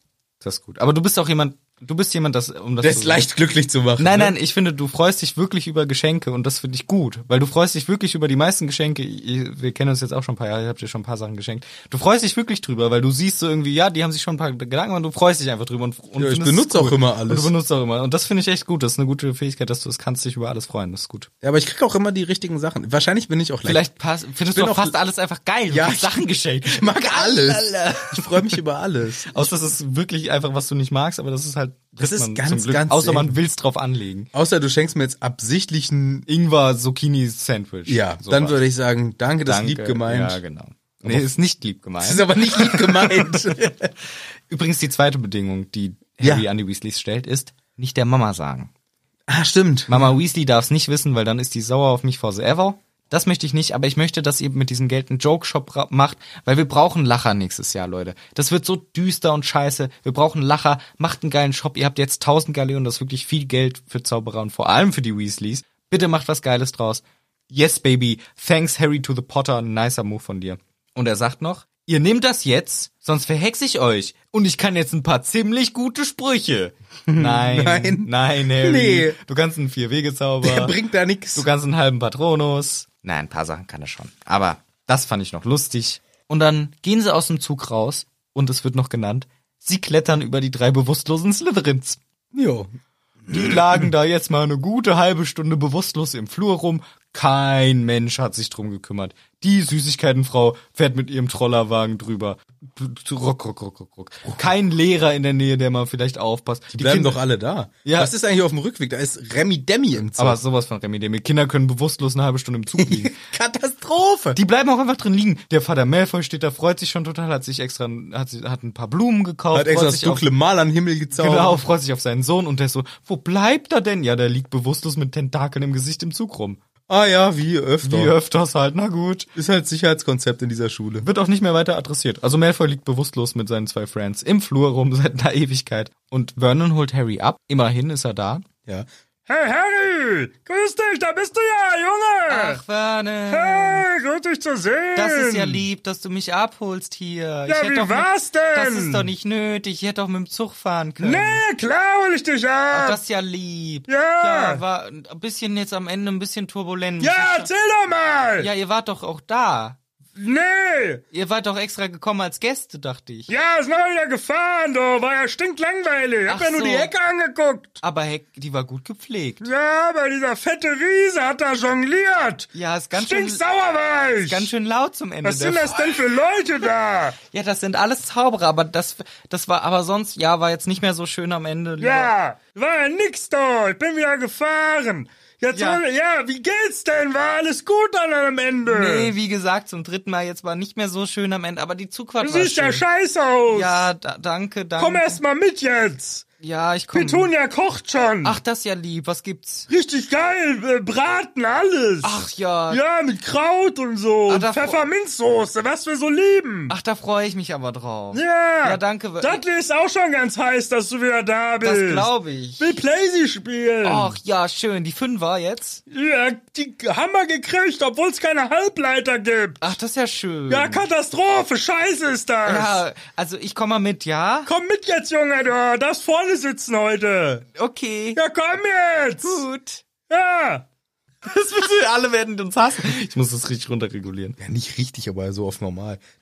Das ist gut. Aber du bist auch jemand, du bist jemand, das, um das, Das ist zu- leicht glücklich zu machen. Nein, ne? nein, ich finde, du freust dich wirklich über Geschenke und das finde ich gut, weil du freust dich wirklich über die meisten Geschenke. Ich- Wir kennen uns jetzt auch schon ein paar Jahre, ich habe dir schon ein paar Sachen geschenkt. Du freust dich wirklich drüber, weil du siehst so irgendwie, ja, die haben sich schon ein paar Gedanken gemacht, du freust dich einfach drüber und, und Ja, ich findest es benutze auch immer alles. Und du benutzt auch immer und das finde ich echt gut, das ist eine gute Fähigkeit, dass du es kannst, dich über alles freuen, das ist gut. Ja, aber ich kriege auch immer die richtigen Sachen. Wahrscheinlich bin ich auch leicht. Vielleicht pass, findest bin du auch auch- fast alles einfach geil, Ja, du ich- kriegst Sachen geschenkt. Ich mag alles. Ich freue mich über alles. Außer das ist wirklich einfach, was du nicht magst, aber das ist halt Das kriegt ist man ganz, zum Glück, ganz außer man selten. will's drauf anlegen. Außer du schenkst mir jetzt absichtlich ein Ingwer Zucchini Sandwich. Ja, Sowas. dann würde ich sagen, danke, das ist Danke. lieb gemeint. Ja, genau. Nee, ist nicht lieb Das ist gemeint. aber nicht lieb gemeint. Übrigens die zweite Bedingung, die Ja. Harry an die Weasleys stellt, ist, nicht der Mama sagen. ah, stimmt. Mama Weasley darf es nicht wissen, weil dann ist die sauer auf mich forever. Das möchte ich nicht, aber ich möchte, dass ihr mit diesem Geld einen Joke-Shop ra- macht, weil wir brauchen Lacher nächstes Jahr, Leute. Das wird so düster und scheiße. Wir brauchen Lacher. Macht einen geilen Shop. Ihr habt jetzt 1000 Galeonen, das ist wirklich viel Geld für Zauberer und vor allem für die Weasleys. Bitte macht was Geiles draus. Yes, baby. Thanks, Harry to the Potter. Nicer Move von dir. Und er sagt noch, ihr nehmt das jetzt, sonst verhex ich euch. Und ich kann jetzt ein paar ziemlich gute Sprüche. Nein, nein, Nein. nein Harry. Nee. Du kannst einen Der Vier-Wege-Zauber. bringt da nichts. Du kannst einen halben Patronus. Nein, ein paar Sachen kann er schon. Aber das fand ich noch lustig. Und dann gehen sie aus dem Zug raus und es wird noch genannt, sie klettern über die drei bewusstlosen Slytherins. Jo. Die lagen da jetzt mal eine gute halbe Stunde bewusstlos im Flur rum. Kein Mensch hat sich drum gekümmert. Die Süßigkeitenfrau fährt mit ihrem Trollerwagen drüber. Ruck, ruck, ruck, ruck, ruck. Kein Lehrer in der Nähe, der mal vielleicht aufpasst. Die bleiben Kinder- doch alle da. Ja. Was ist eigentlich auf dem Rückweg? Da ist Remy Demi im Zug. Aber sowas von Remi Demi. Kinder können bewusstlos eine halbe Stunde im Zug liegen. Katastrophe. Die bleiben auch einfach drin liegen. Der Vater Malfoy steht da, freut sich schon total, hat sich extra, hat, sich- hat ein paar Blumen gekauft. Hat extra freut das sich auf, dunkle Mal an den Himmel gezaubert. Genau, freut sich auf seinen Sohn und der so, wo bleibt er denn? Ja, der liegt bewusstlos mit Tentakeln im Gesicht im Zug rum. Ah ja, wie öfter. Wie öfters halt, na gut. Ist halt Sicherheitskonzept in dieser Schule. Wird auch nicht mehr weiter adressiert. Also Malfoy liegt bewusstlos mit seinen zwei Friends im Flur rum seit einer Ewigkeit. Und Vernon holt Harry ab. Immerhin ist er da. Ja. Hey Harry, grüß dich, da bist du ja, Junge. Vernon. Hey, gut dich zu sehen. Das ist ja lieb, dass du mich abholst hier. Ja, wie war's denn? Das ist doch nicht nötig. Ich hätte doch mit dem Zug fahren können. Nee, klar hol ich dich ab. Das ist ja lieb. Ah. Ja. ja. War ein bisschen jetzt am Ende ein bisschen turbulent. ja, erzähl doch mal. Ja, ihr wart doch auch da. Nee. Ihr wart doch extra gekommen als Gäste, dachte ich. Ja, ist noch wieder gefahren, du. War ja stinklangweilig. Hab Ach ja nur so. die Ecke angeguckt. Aber Heck, die war gut gepflegt. Ja, aber dieser fette Riese hat da jongliert. Ja, ist ganz schön, Stinksauer war ich. ganz schön laut zum Ende. Was der sind das denn für Leute da? Ja, das sind alles Zauberer, aber das, das war, aber sonst, ja, war jetzt nicht mehr so schön am Ende. lieber- Ja, war ja nix da. Ich bin wieder gefahren. Jetzt Ja. ja. ja, wie geht's denn? War alles gut dann am Ende? Nee, wie gesagt, zum dritten Mal jetzt war nicht mehr so schön am Ende, aber die Zugfahrt du war siehst schön. ja scheiße aus. Ja, da, danke, danke. Komm erst mal mit jetzt. Ja, ich komm. Petunia kocht schon. Hm. Ach, das ist ja lieb. Was gibt's? Richtig geil. Äh, Braten, alles. Ach ja. Ja, mit Kraut und so. Ah, und da- Pfefferminzsoße, was wir so lieben. Ach, da freue ich mich aber drauf. ja. Ja, danke. Dudley ist auch schon ganz heiß, dass du wieder da bist. Das glaube ich. Will Playsy spielen. Ach ja, schön. Die Fünfer jetzt? Ja, die haben wir gekriegt, obwohl es keine Halbleiter gibt. Ach, das ist ja schön. Ja, Katastrophe, scheiße ist das. Ah. Ja, also ich komme mal mit, ja? Komm mit jetzt, Junge, du darfst vorne sitzen heute. Okay. Ja, komm jetzt. Gut. Ja. Das wissen wir, alle werden uns hassen. Ich muss das richtig runterregulieren. ja. Nicht richtig, aber so auf normal.